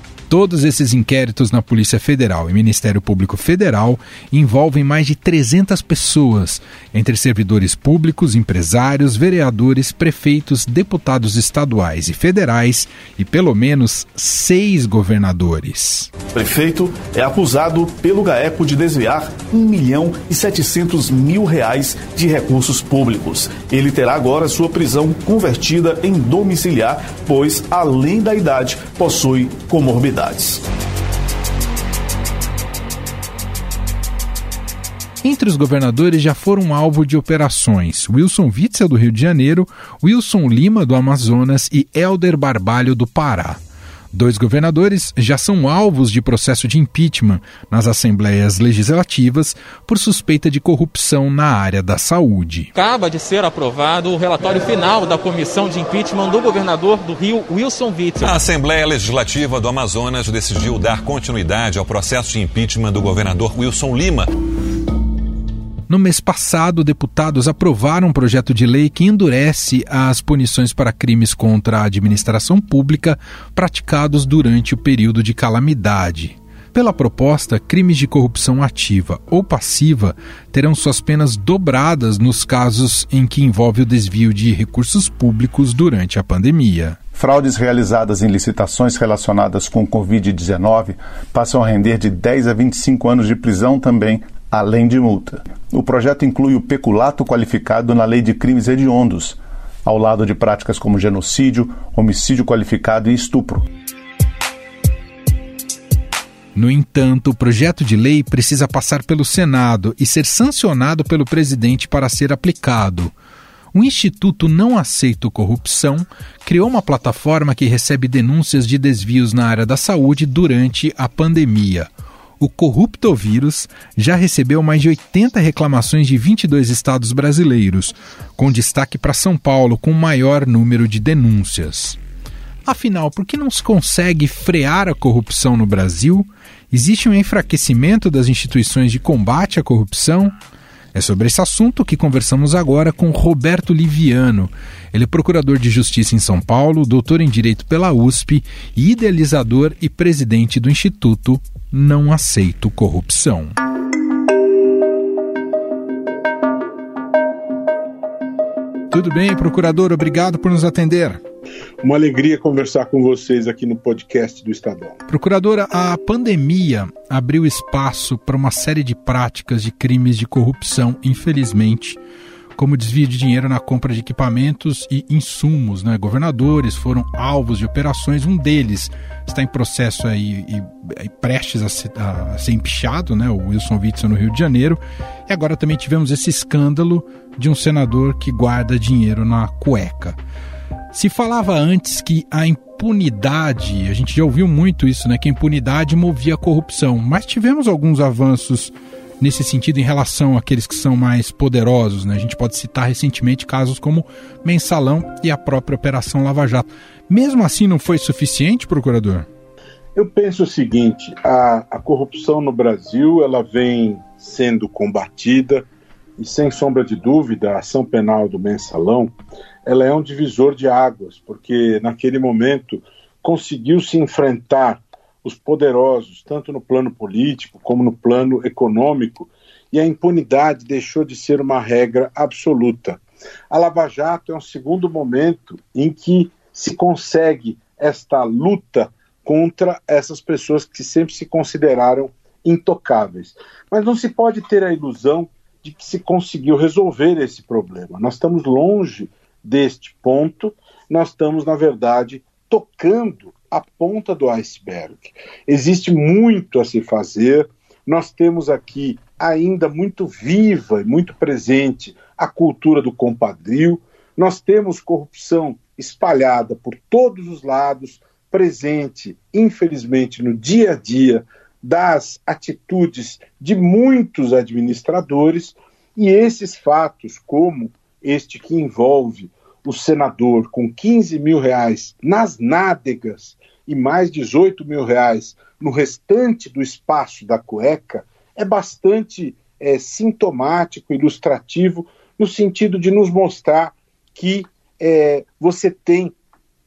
Todos esses inquéritos na Polícia Federal e Ministério Público Federal envolvem mais de 300 pessoas, entre servidores públicos, empresários, vereadores, prefeitos, deputados estaduais e federais e pelo menos seis governadores. Prefeito é acusado pelo GAECO de desviar 1 milhão e 700 mil reais de recursos públicos. Ele terá agora sua prisão convertida em domiciliar, pois, além da idade, possui comorbidade Entre os governadores já foram alvo de operações Wilson Witzel, do Rio de Janeiro, Wilson Lima, do Amazonas e Helder Barbalho, do Pará. Dois governadores já são alvos de processo de impeachment nas assembleias legislativas por suspeita de corrupção na área da saúde. Acaba de ser aprovado o relatório final da comissão de impeachment do governador do Rio, Wilson Witzel. A Assembleia Legislativa do Amazonas decidiu dar continuidade ao processo de impeachment do governador Wilson Lima. No mês passado, deputados aprovaram um projeto de lei que endurece as punições para crimes contra a administração pública praticados durante o período de calamidade. Pela proposta, crimes de corrupção ativa ou passiva terão suas penas dobradas nos casos em que envolve o desvio de recursos públicos durante a pandemia. Fraudes realizadas em licitações relacionadas com Covid-19 passam a render de 10 a 25 anos de prisão também, além de multa. O projeto inclui o peculato qualificado na lei de crimes hediondos, ao lado de práticas como genocídio, homicídio qualificado e estupro. No entanto, o projeto de lei precisa passar pelo Senado e ser sancionado pelo presidente para ser aplicado. O Instituto Não Aceito Corrupção criou uma plataforma que recebe denúncias de desvios na área da saúde durante a pandemia o Corruptovírus já recebeu mais de 80 reclamações de 22 estados brasileiros, com destaque para São Paulo, com o maior número de denúncias. Afinal, por que não se consegue frear a corrupção no Brasil? Existe um enfraquecimento das instituições de combate à corrupção? É sobre esse assunto que conversamos agora com Roberto Liviano. Ele é procurador de justiça em São Paulo, doutor em direito pela USP idealizador e presidente do Instituto Não Aceito Corrupção. Tudo bem, procurador? Obrigado por nos atender. Uma alegria conversar com vocês aqui no podcast do Estadão. Procuradora, a pandemia abriu espaço para uma série de práticas de crimes de corrupção, infelizmente, como desvio de dinheiro na compra de equipamentos e insumos. Né? Governadores foram alvos de operações, um deles está em processo aí, e, e prestes a ser, a ser empichado, né? o Wilson Witzel no Rio de Janeiro. E agora também tivemos esse escândalo de um senador que guarda dinheiro na cueca. Se falava antes que a impunidade, a gente já ouviu muito isso, né? Que a impunidade movia a corrupção, mas tivemos alguns avanços nesse sentido em relação àqueles que são mais poderosos, né? A gente pode citar recentemente casos como Mensalão e a própria Operação Lava Jato. Mesmo assim, não foi suficiente, procurador? Eu penso o seguinte: a, a corrupção no Brasil ela vem sendo combatida e sem sombra de dúvida a ação penal do Mensalão ela é um divisor de águas, porque naquele momento conseguiu se enfrentar os poderosos, tanto no plano político como no plano econômico, e a impunidade deixou de ser uma regra absoluta. A Lava Jato é um segundo momento em que se consegue esta luta contra essas pessoas que sempre se consideraram intocáveis. Mas não se pode ter a ilusão de que se conseguiu resolver esse problema. Nós estamos longe deste ponto, nós estamos, na verdade, tocando a ponta do iceberg. Existe muito a se fazer. Nós temos aqui ainda muito viva e muito presente a cultura do compadrio. Nós temos corrupção espalhada por todos os lados, presente, infelizmente, no dia a dia das atitudes de muitos administradores, e esses fatos, como este que envolve o senador com 15 mil reais nas nádegas e mais 18 mil reais no restante do espaço da cueca, é bastante é, sintomático, ilustrativo, no sentido de nos mostrar que é, você tem